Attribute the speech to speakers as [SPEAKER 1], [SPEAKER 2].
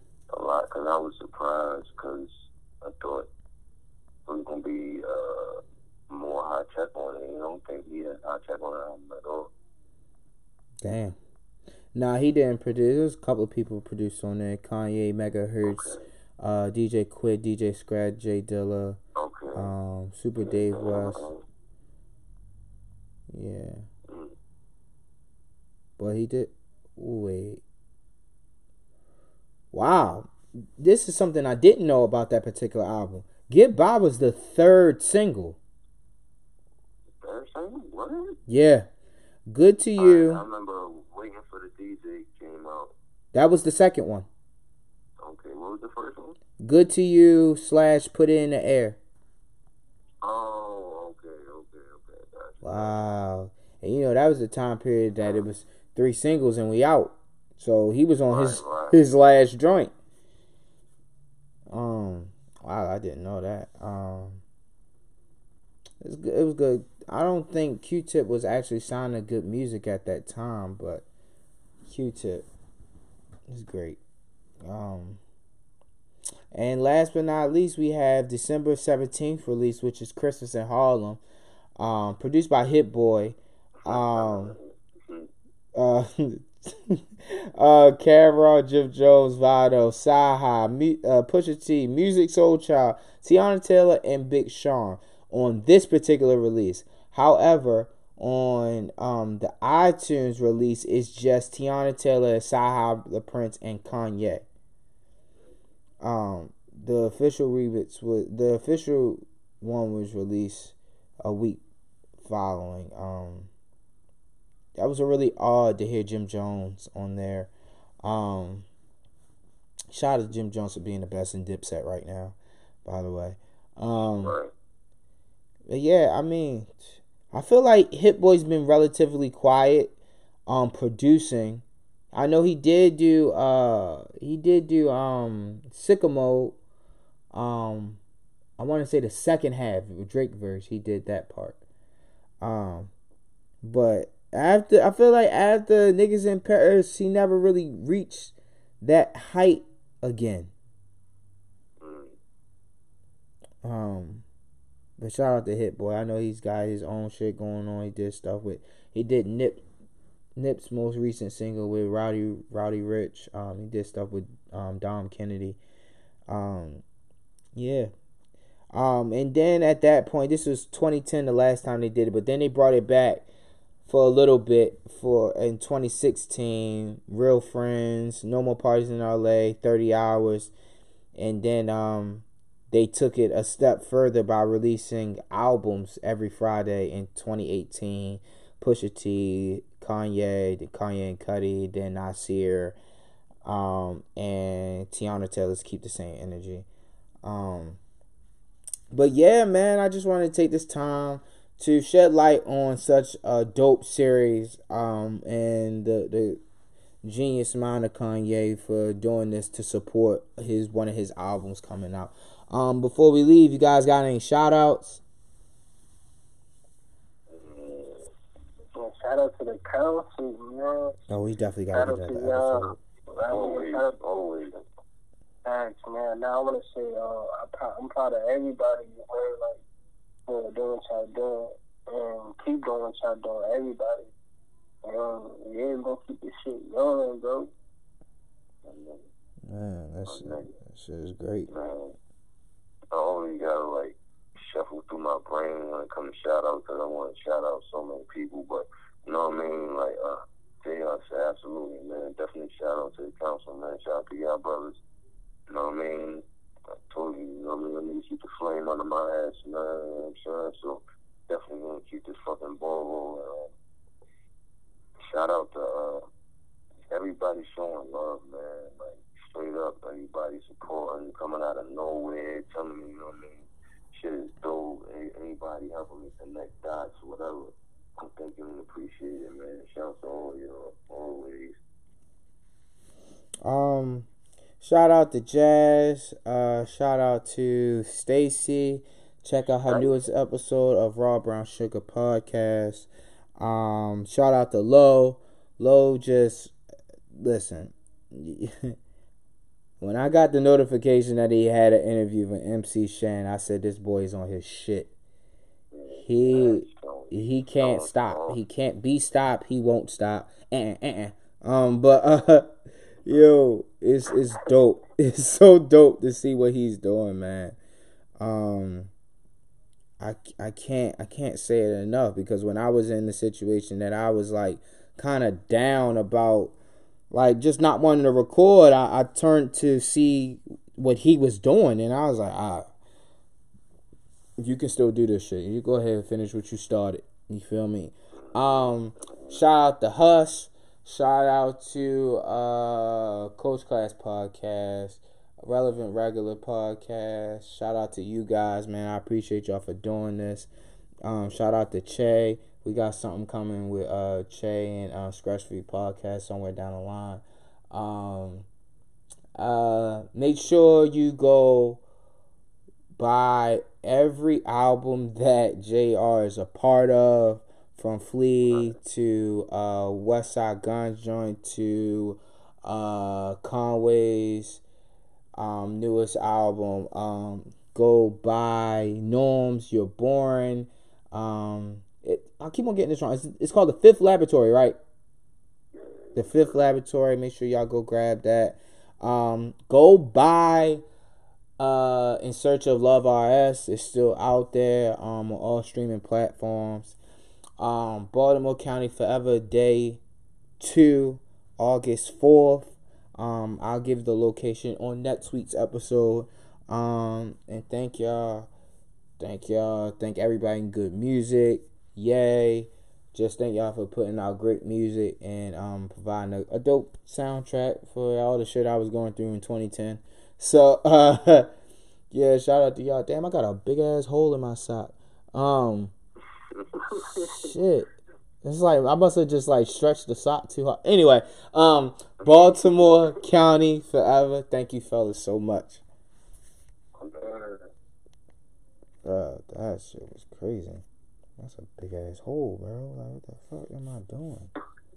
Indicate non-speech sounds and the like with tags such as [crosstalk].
[SPEAKER 1] a lot, because I was surprised, because I thought it was going to be uh, more high check on it. You don't think he had Hi-Tek on the album at all.
[SPEAKER 2] Damn. Nah, he didn't produce. There's a couple of people produced on there. Kanye, Megahertz,
[SPEAKER 1] Okay.
[SPEAKER 2] uh, DJ Quik, DJ Scratch, J Dilla,
[SPEAKER 1] Okay.
[SPEAKER 2] um, Supa Dave West. Yeah.
[SPEAKER 1] mm.
[SPEAKER 2] But he did. Wait. Wow. This is something I didn't know about that particular album. Get By was the third single.
[SPEAKER 1] Third single? What?
[SPEAKER 2] Yeah. Good to You.
[SPEAKER 1] remember waiting for the DJ came out.
[SPEAKER 2] That was the second one.
[SPEAKER 1] Okay, what was the first one?
[SPEAKER 2] Good to You slash Put It in the Air.
[SPEAKER 1] Oh, okay, okay, okay. Gotcha.
[SPEAKER 2] Wow. And you know, that was the time period that it was three singles and we out. So he was on his
[SPEAKER 1] Right, right.
[SPEAKER 2] his last joint. Um wow, I didn't know that. Um it was good. It was good. I don't think Q-Tip was actually signing good music at that time, but Q-Tip is great. Um and last but not least, we have December 17th release, which is Christmas in Harlem. Um, produced by Hit Boy. Um, uh, [laughs] uh, Jim Jones, Vado, CyHi, uh, Pusha T, Music Soul Child, Teyana Taylor, and Big Sean on this particular release. However, on um the iTunes release, it's just Teyana Taylor, CyHi, The Prince, and Kanye. Um, the official remix was the official one was released a week following. Um, that was a really odd to hear Jim Jones on there. Um, shout out to Jim Jones for being the best in Dipset right now, by the way. Um,
[SPEAKER 1] Right.
[SPEAKER 2] yeah, I mean, I feel like Hit Boy's been relatively quiet um producing. I know he did do uh he did do um Sicko Mode. Um I want to say the second half Drake verse, he did that part. Um but after I feel like after niggas in Paris, he never really reached that height again.
[SPEAKER 1] Mm.
[SPEAKER 2] Um, but shout out to Hit Boy. I know he's got his own shit going on. He did stuff with he did Nip Nip's most recent single with Roddy Roddy Ricch. Um, he did stuff with um Dom Kennedy. Um, yeah. Um, and then at that point, this was 2010, the last time they did it, but then they brought it back for a little bit for in 2016, Real Friends, No More Parties in LA, 30 Hours, and then um they took it a step further by releasing albums every Friday in 2018. Pusha T, Kanye, the Kanye and Cudi, then Nasir, um, and Teyana Taylor's Keep the Same Energy. Um, but yeah, man, I just wanted to take this time to shed light on such a dope series um, and the, the genius mind of Kanye for doing this to support his one of his albums coming out. Um, before we leave, you guys got any shout outs?
[SPEAKER 3] Shout out to the council, man.
[SPEAKER 2] Oh, we definitely got to
[SPEAKER 3] to
[SPEAKER 2] that
[SPEAKER 3] y'all.
[SPEAKER 2] episode.
[SPEAKER 1] Always, always.
[SPEAKER 3] Thanks, man. Now I want to say, uh, I'm proud, of everybody, man, like, for doing what y'all doing, and keep doing what y'all doing, everybody. Um, yeah, gonna keep this shit going, bro.
[SPEAKER 2] Man, that shit, that shit is great.
[SPEAKER 1] Man, I always gotta like shuffle through my brain when it comes to shout out because I want to shout out so many people. But you know what I mean? Like, uh, said, absolutely, man. Definitely shout out to the council, man. Shout out to y'all brothers. You know what I mean? I told you, you know what I mean? Need to keep the flame under my ass, man. You know what I'm saying? So definitely gonna keep this fucking ball rolling. Uh, shout out to uh, everybody showing love, man. Like straight up, everybody supporting, coming out of nowhere, telling me, you know what I mean? Shit is dope. Any- Anybody helping me connect dots, whatever. I'm thinking and appreciate it, man. Shout out to all y'all, always.
[SPEAKER 2] Um, shout out to Jazz. Uh, shout out to Stacy. Check out her newest episode of Raw Brown Sugar podcast. Um, shout out to Low. Low just listen. [laughs] when I got the notification that he had an interview with MC Shan, I said this boy is on his shit. He he can't stop. He can't be stopped. He won't stop. Uh, uh, uh. Um, but [laughs] uh, yo, it's it's dope. [laughs] It's so dope to see what he's doing, man. Um, I I can't I can't say it enough because when I was in the situation that I was like kind of down about like just not wanting to record, I, I turned to see what he was doing, and I was like, ah, you can still do this shit. You go ahead and finish what you started. You feel me? Um, shout out to Huss. Shout out to uh Coach Class Podcast, Relevant Regular Podcast. Shout out to you guys, man. I appreciate y'all for doing this. Um, shout out to Che. We got something coming with uh Che and uh Scratch Free Podcast somewhere down the line. Um, uh, make sure you go buy every album that JR is a part of, from Flea to uh, Westside Gunn's Joint to uh, Conway's um, newest album. Um, go buy Norms, You're Boring. Um, I keep on getting this wrong. It's, it's called The Fifth Laboratory, right? The Fifth Laboratory. Make sure y'all go grab that. Um, go buy uh in search of love rs it's still out there um on all streaming platforms um baltimore county forever day 2 august 4th um i'll give the location on next week's episode um and thank y'all thank y'all thank everybody in good music yay just thank y'all for putting out great music and um providing a, a dope soundtrack for all the shit i was going through in 2010 so uh [laughs] yeah, shout out to y'all. Damn, I got a big ass hole in my sock. Um shit. It's like I must have just like stretched the sock too hard. Anyway, um Baltimore County forever. Thank you fellas so much. Bro, that shit was crazy. That's a big ass hole, bro. Like what the fuck am I doing?